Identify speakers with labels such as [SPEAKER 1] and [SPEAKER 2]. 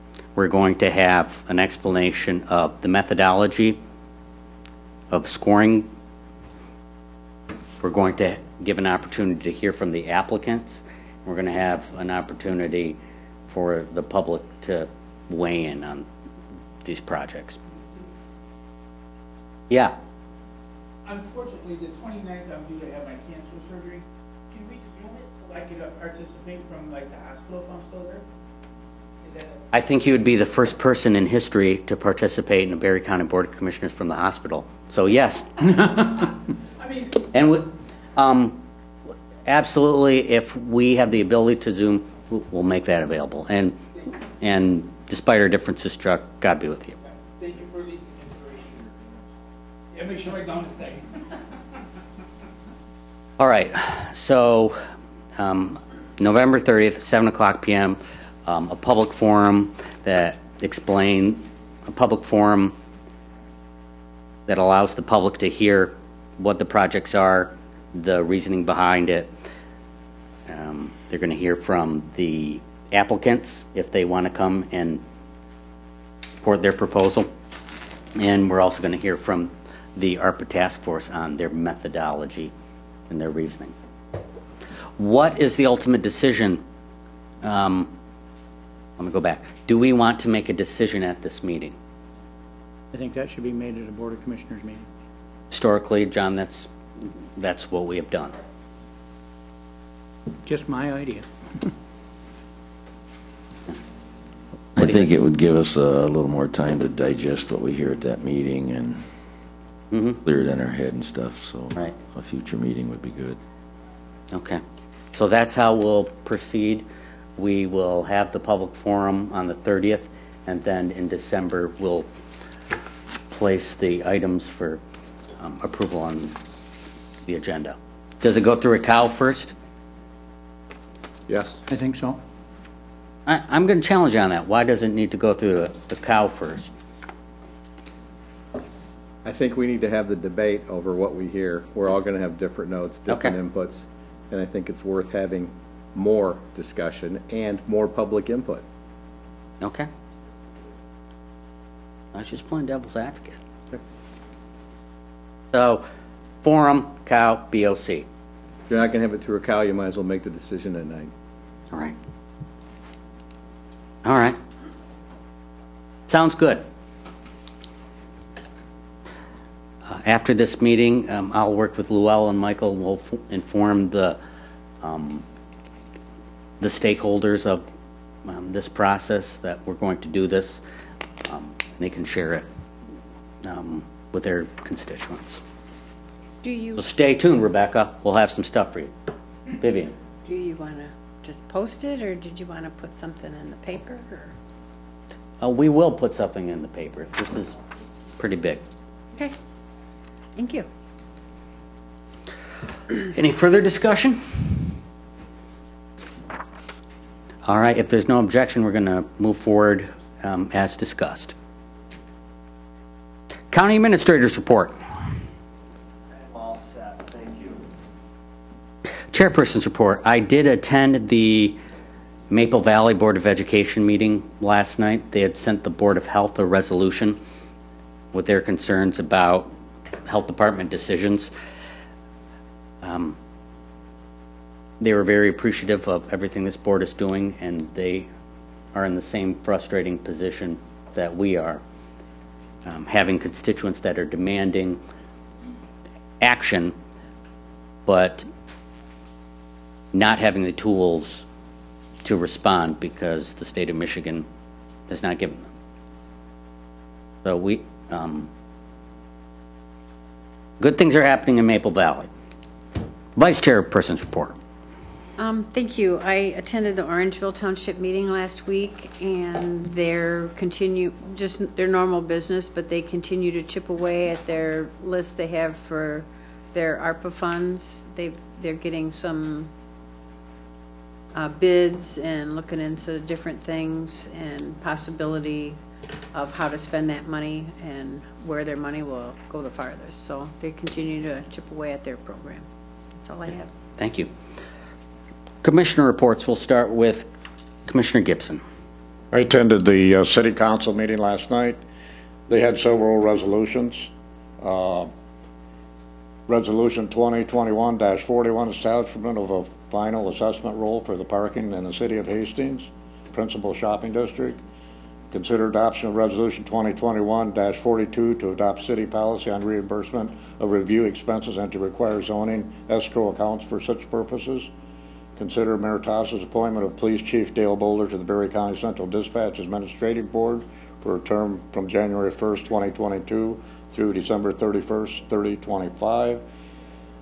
[SPEAKER 1] We're going to have an explanation of the methodology of scoring. We're going to give an opportunity to hear from the applicants. We're going to have an opportunity for the public to weigh in on these projects. Yeah.
[SPEAKER 2] Unfortunately, the 29th, I'm due to have my cancer surgery. Can we Zoom it so I could uh, participate from like the hospital if I'm still there? Is that,
[SPEAKER 1] I think you would be the first person in history to participate in a Barry County Board of Commissioners from the hospital. So yes. And we, um, absolutely, if we have the ability to Zoom, we'll- we'll make that available. And, and despite our differences, Chuck, God be with you.
[SPEAKER 2] thank you for the inspiration. Yeah, make sure I don't mistake.
[SPEAKER 1] All right, so, um, November 30th, 7 o'clock PM, um, a public forum that explain, a public forum that allows the public to hear what the projects are, the reasoning behind it. Um, They're going to hear from the applicants if they want to come and support their proposal. And we're also going to hear from the ARPA task force on their methodology and their reasoning. What is the ultimate decision? Um, Let me go back. Do we want to make a decision at this meeting?
[SPEAKER 3] I think that should be made at a Board of Commissioners meeting.
[SPEAKER 1] Historically, John, that's, that's what we have done.
[SPEAKER 3] Just my idea.
[SPEAKER 4] I think it would give us a little more time to digest what we hear at that meeting and mm-hmm. clear it in our head and stuff, so.
[SPEAKER 1] Right.
[SPEAKER 4] A future meeting would be good.
[SPEAKER 1] Okay. So that's how we'll proceed. We will have the public forum on the 30th, and then in December, we'll place the items for um, approval on the agenda. Does it go through a cow first?
[SPEAKER 5] Yes.
[SPEAKER 3] I think so.
[SPEAKER 1] I, I'm going to challenge you on that. Why does it need to go through the- the cow first?
[SPEAKER 5] I think we need to have the debate over what we hear. We're all going to have different notes, different
[SPEAKER 1] Okay.
[SPEAKER 5] inputs, and I think it's worth having more discussion and more public input.
[SPEAKER 1] Okay. I was just playing devil's advocate. So, forum, cow, BOC.
[SPEAKER 5] If you're not going to have it through a cow, you might as well make the decision at night.
[SPEAKER 1] All right. All right. Sounds good. Uh, After this meeting, um, I'll work with Luell and Michael, we'll f- inform the, um, the stakeholders of um, this process, that we're going to do this. Um, They can share it um, with their constituents.
[SPEAKER 6] Do you,
[SPEAKER 1] So stay tuned, Rebecca, we'll have some stuff for you. Vivian?
[SPEAKER 6] do you want to just post it, or did you want to put something in the paper, or?
[SPEAKER 1] Uh, We will put something in the paper. This is pretty big.
[SPEAKER 6] Okay, thank you.
[SPEAKER 1] Any further discussion? All right, if there's no objection, we're going to move forward um, as discussed. County Administrator's Report.
[SPEAKER 4] I'm All set, thank you.
[SPEAKER 1] Chairperson's Report. I did attend the Maple Valley Board of Education meeting last night. They had sent the Board of Health a resolution with their concerns about health department decisions. Um, They were very appreciative of everything this board is doing, and they are in the same frustrating position that we are, um, having constituents that are demanding action, but not having the tools to respond because the state of Michigan has not given them. So we, um, good things are happening in Maple Valley. Vice Chairperson's report.
[SPEAKER 6] Um, thank you. I attended the Orangeville Township meeting last week, and they're continue, just their normal business, but they continue to chip away at their list they have for their ARPA funds. They, they're getting some uh, bids and looking into different things and possibility of how to spend that money and where their money will go the farthest. So they continue to chip away at their program. That's all I have.
[SPEAKER 1] Thank you. Commissioner reports, we'll start with Commissioner Gibson.
[SPEAKER 7] I attended the uh, city council meeting last night. They had several resolutions. Uh, Resolution 2021-41, establishment of a final assessment roll for the parking in the city of Hastings, principal shopping district. Consider adoption of Resolution 2021-42 to adopt city policy on reimbursement of review expenses and to require zoning escrow accounts for such purposes. Consider Tassa's appointment of Police Chief Dale Boulter to the Barry County Central Dispatch Administrative Board for a term from January 1st, 2022 through December 31st, 2025.